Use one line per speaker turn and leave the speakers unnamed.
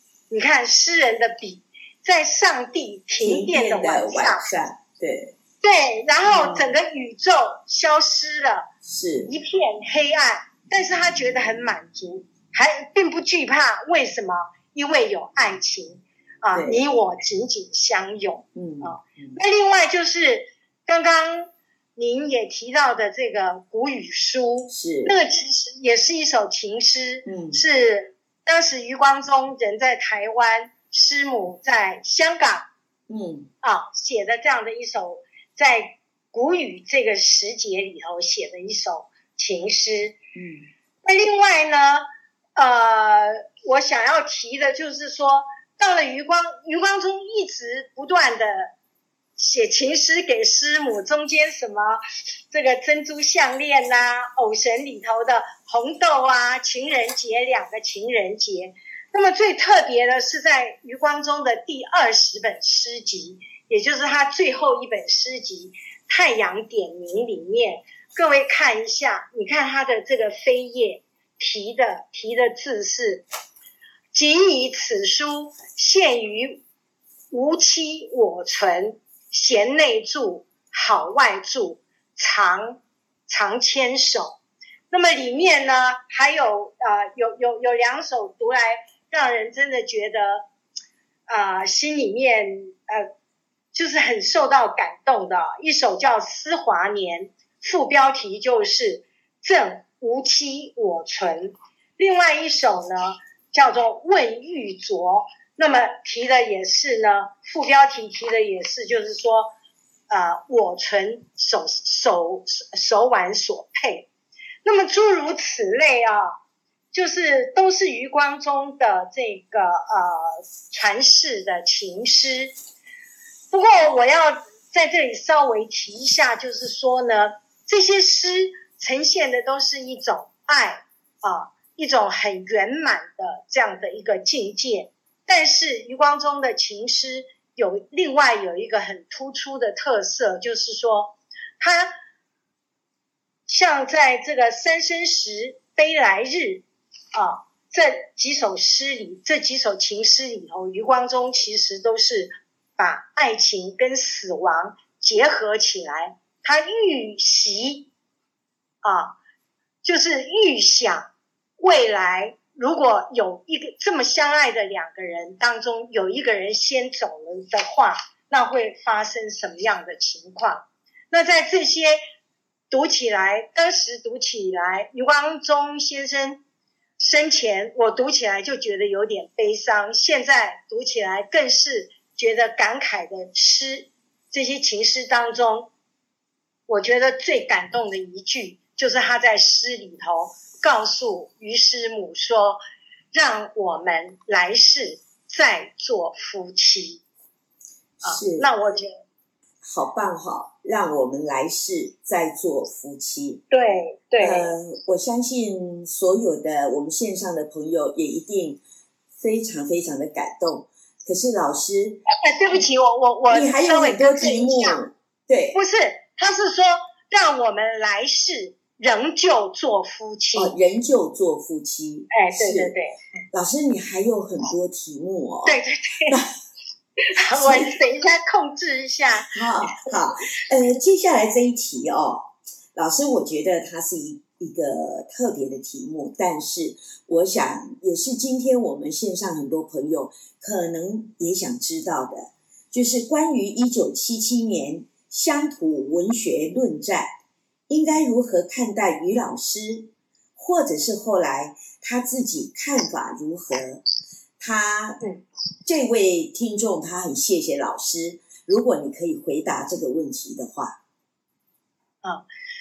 你看诗人的笔，在上帝停电的晚
上，对。
对，然后整个宇宙消失了，
是。
一片黑暗，但是他觉得很满足，还并不惧怕。为什么？因为有爱情啊，你我紧紧相拥，
嗯啊。
那另外就是刚刚。您也提到的这个古语书，
是
那个其实也是一首情诗，
嗯，
是当时余光中人在台湾，师母在香港，
嗯
啊写的这样的一首，在古语这个时节里头写的一首情诗，
嗯，
那另外呢，呃，我想要提的就是说，到了余光余光中一直不断的。写情诗给师母，中间什么这个珍珠项链呐，偶神里头的红豆啊，情人节两个情人节。那么最特别的是在余光中的第二十本诗集，也就是他最后一本诗集《太阳点名》里面，各位看一下，你看他的这个扉页题的题的字是：仅以此书献于吾妻我存。贤内助，好外助，常常牵手。那么里面呢，还有呃，有有有两首读来让人真的觉得啊，心里面呃，就是很受到感动的。一首叫《思华年》，副标题就是“赠无期我存”。另外一首呢，叫做《问玉镯》。那么提的也是呢，副标题提的也是，就是说，啊，我存手手手腕所配。那么诸如此类啊，就是都是余光中的这个呃传世的情诗。不过我要在这里稍微提一下，就是说呢，这些诗呈现的都是一种爱啊，一种很圆满的这样的一个境界。但是余光中的情诗有另外有一个很突出的特色，就是说，他像在这个《三生石》《悲来日》啊这几首诗里，这几首情诗里头，余光中其实都是把爱情跟死亡结合起来，他预习啊，就是预想未来。如果有一个这么相爱的两个人当中有一个人先走了的话，那会发生什么样的情况？那在这些读起来，当时读起来，余光中先生生前我读起来就觉得有点悲伤，现在读起来更是觉得感慨的诗。这些情诗当中，我觉得最感动的一句就是他在诗里头。告诉于师母说：“让我们来世再做夫妻。”
是，
那我觉得
好棒哈！让我们来世再做夫妻。
对对。
呃，我相信所有的我们线上的朋友也一定非常非常的感动。可是老师，
哎，对不起，我我我，
你还有很多题目。对，
不是，他是说让我们来世。仍旧做夫妻
哦，仍旧做夫妻。
哎，对对对，
老师，你还有很多题目哦。
对对对，我等一下控制一下。
好好，呃，接下来这一题哦，老师，我觉得它是一一个特别的题目，但是我想也是今天我们线上很多朋友可能也想知道的，就是关于一九七七年乡土文学论战，应该如何看待于老师，或者是后来他自己看法如何？他这位听众他很谢谢老师，如果你可以回答这个问题的话，
啊。